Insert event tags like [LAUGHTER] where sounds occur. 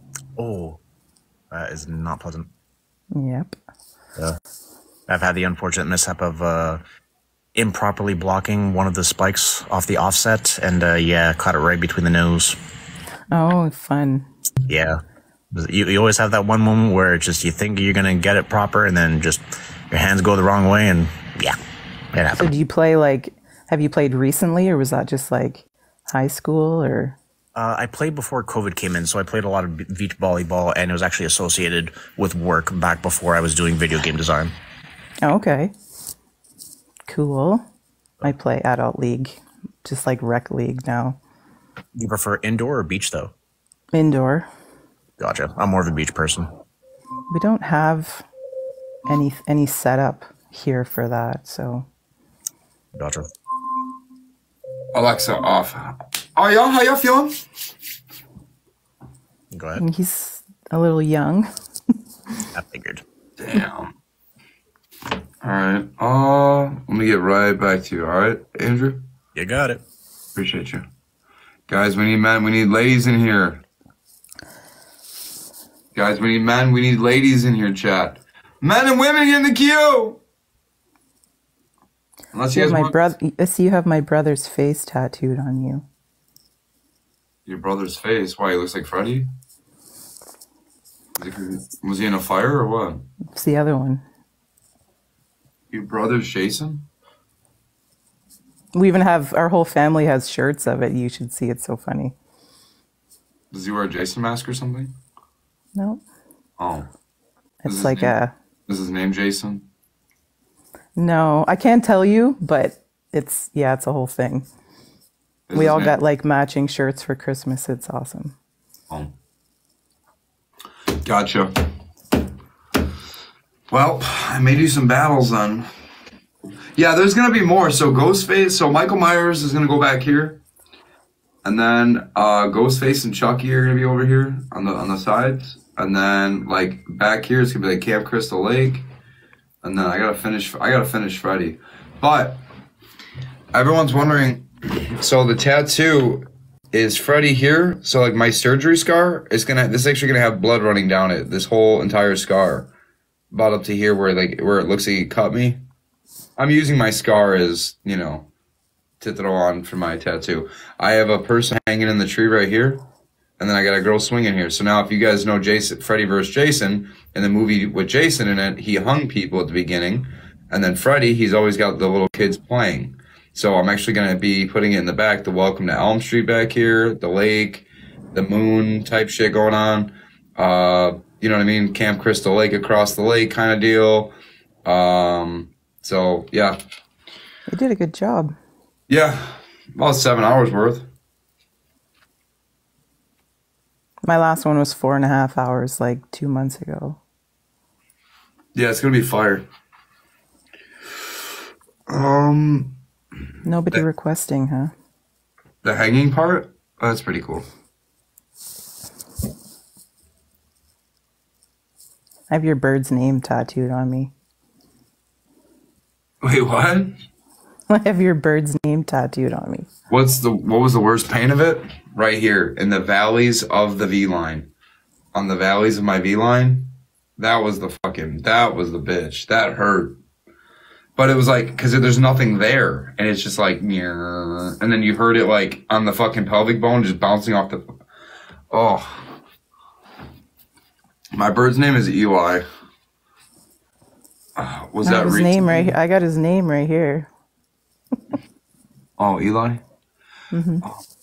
Oh, that is not pleasant. Yep. Yeah. I've had the unfortunate mishap of uh, improperly blocking one of the spikes off the offset, and uh, yeah, caught it right between the nose. Oh, fun. Yeah. You, you always have that one moment where it's just you think you're gonna get it proper, and then just your hands go the wrong way, and yeah, it So do you play like? Have you played recently, or was that just like high school? Or Uh, I played before COVID came in, so I played a lot of beach volleyball, and it was actually associated with work back before I was doing video game design. oh, okay, cool. I play adult league, just like rec league now. You prefer indoor or beach, though? Indoor. Gotcha. I'm more of a beach person. We don't have any any setup here for that, so Gotcha. Alexa off. Oh yeah, how y'all feeling? Go ahead. he's a little young. I figured. Damn. All right. Uh, let me get right back to you. All right, Andrew. You got it. Appreciate you, guys. We need men. We need ladies in here. Guys, we need men. We need ladies in here. Chat. Men and women in the queue. Unless you You have my brother. I see you have my brother's face tattooed on you. Your brother's face. Why he looks like Freddy? Was he- in a fire or what? It's the other one. Your brother's Jason? We even have our whole family has shirts of it. You should see. It's so funny. Does he wear a Jason mask or something? No, Oh, it's like name? a is his name Jason? no. I can't tell you, but it's yeah, it's a whole thing. We all got like matching shirts for Christmas. It's awesome. Oh. Gotcha. Well, I may do some battles then. Yeah, there's gonna be more. So Ghostface, so Michael Myers is gonna go back here, and then uh, Ghostface and Chucky are gonna be over here on the on the sides, and then like back here it's gonna be like Camp Crystal Lake, and then I gotta finish. I gotta finish Freddy, but everyone's wondering. So the tattoo is Freddy here. So like my surgery scar is gonna this is actually gonna have blood running down it. This whole entire scar, about up to here where like where it looks like he cut me. I'm using my scar as you know to throw on for my tattoo. I have a person hanging in the tree right here, and then I got a girl swinging here. So now if you guys know Jason, Freddy vs Jason, in the movie with Jason in it, he hung people at the beginning, and then Freddy, he's always got the little kids playing. So I'm actually going to be putting it in the back, the welcome to Elm Street back here, the lake, the moon type shit going on. Uh, you know what I mean? Camp Crystal Lake across the lake kind of deal. Um, so yeah, You did a good job. yeah, about seven hours worth. My last one was four and a half hours, like two months ago. Yeah, it's gonna be fire. Um, Nobody requesting, huh? the hanging part, oh, that's pretty cool. I have your bird's name tattooed on me. Wait, what? [LAUGHS] I have your bird's name tattooed on me. What's the what was the worst pain of it? Right here in the valleys of the V line. On the valleys of my V line. That was the fucking that was the bitch. That hurt. But it was like cuz there's nothing there and it's just like "Nyeh," and then you heard it like on the fucking pelvic bone just bouncing off the Oh. My bird's name is Eli. Uh, was I that his name right here. I got his name right here. Oh, Eli? Oh,